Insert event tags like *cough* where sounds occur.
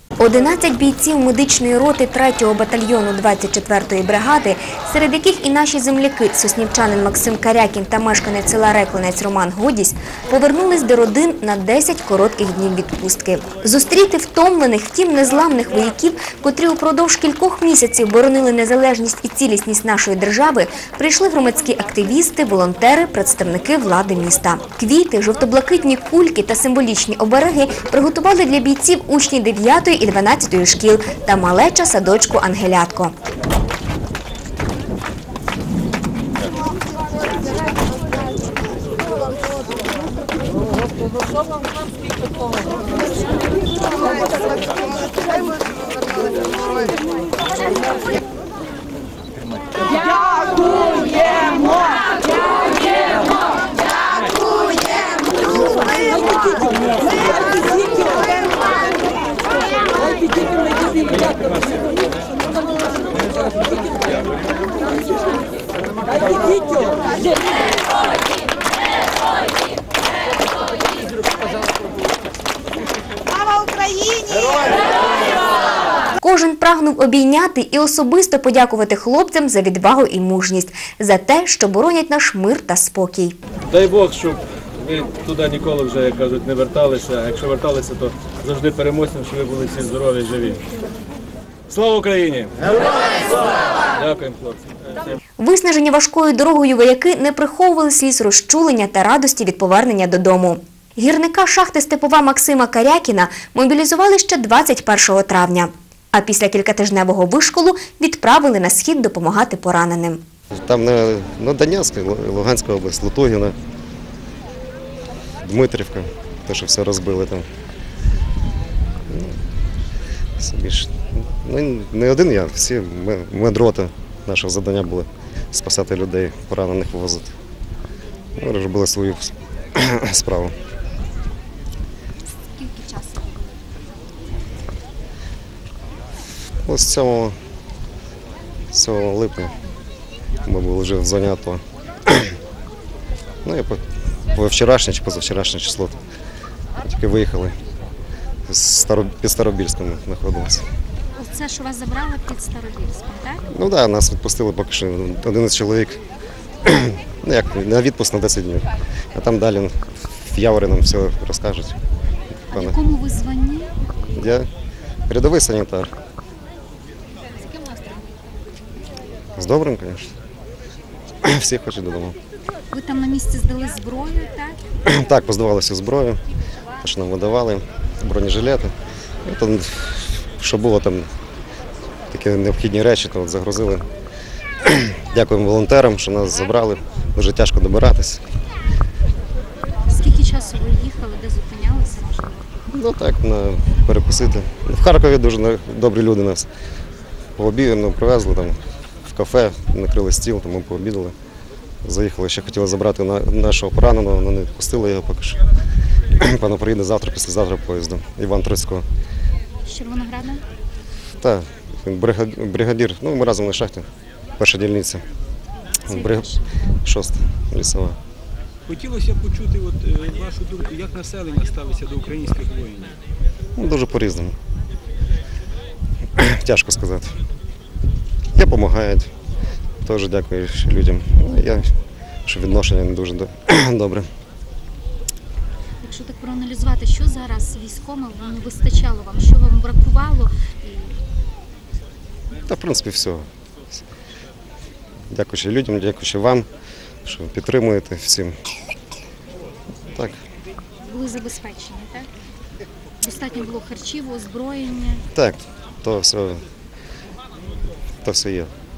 11 бійців медичної роти 3-го батальйону 24-ї бригади, серед яких і наші земляки, соснівчанин Максим Карякін та мешканець села Реклинець Роман Годісь, повернулись до родин на 10 коротких днів відпустки. Зустріти втомлених, втім незламних вояків, котрі упродовж кількох місяців боронили незалежність і цілісність нашої держави, прийшли громадські активісти, волонтери, представники влади міста. Квіти, жовто-блакитні кульки та символічні обереги приготували для бійців учні 9 і 12 шкіл та малеча садочку Ангелятко. Дякуємо! Дякуємо! Дякуємо! Дякуємо! Слава Україні! Кожен прагнув обійняти і особисто подякувати хлопцям за відвагу і мужність, за те, що боронять наш мир та спокій. Дай Бог, щоб ви туди ніколи вже, як кажуть, не верталися. А якщо верталися, то завжди переможемо, щоб ви були всі здорові і живі. Слава Україні! Героям слава! Дякуємо, хлопці. Виснажені важкою дорогою вояки не приховували сліз розчулення та радості від повернення додому. Гірника шахти Степова Максима Карякіна мобілізували ще 21 травня, а після кількатижневого вишколу відправили на схід допомагати пораненим. Там на, на Донецька, Луганська область, Лутогіна, Дмитрівка, те, що все розбили там. Ну, собі ж, ну, не один я, всі ми, медрота. Наше завдання було спасати людей, поранених вивозити. Ми робили свою справу. Скільки часу? Ось 7, 7 липня ми були вже в зоні АТО. *clears throat* Ну і по, вчорашнє чи позавчорашнє число тільки виїхали. Під Старобільськом знаходилися. Оце, що вас забрали під Старобільськом, так? Ну так, да, нас відпустили поки що 11 чоловік. *clears throat* Ну як, на відпуск на 10 днів. А там далі в Яворі нам все розкажуть. А в якому ви званні? Я рядовий санітар. З добрим, звісно. Всі хочуть додому. Ви там на місці здали зброю, так? *clears throat* Так, поздавалися зброю, те, що нам видавали, бронежилети. І там, що було там такі необхідні речі, то от загрузили. *clears throat* Дякуємо волонтерам, що нас забрали. Дуже тяжко добиратись. Скільки часу ви їхали, де зупинялися. Ну так, на перекусити. В Харкові дуже добрі люди нас пообідали, ну, привезли там в кафе, накрили стіл, тому пообідали. Заїхали, ще хотіли забрати нашого пораненого, але не пустили його поки що. *clears throat* Певно, приїде завтра, післязавтра поїздом. Іван Троцького. З Червонограда? Так, бригадір. Ну, ми разом на шахті. Перша дільниця. Ваш. Шоста лісова. Хотілося б почути от, е, вашу думку, як населення ставиться до українських воїнів. Ну, дуже по-різному. *clears throat* Тяжко сказати. Допомагають. Теж дякую людям. Ну, Я, що відношення не дуже *clears throat* добре. Якщо так проаналізувати, що зараз військовим не вистачало вам, що вам бракувало? Та, в принципі, все. Дякуючи людям, дякуючи вам, що підтримуєте всім. Так. були забезпечені, так? Достатньо було харчів, озброєння. Так, то все, то все є.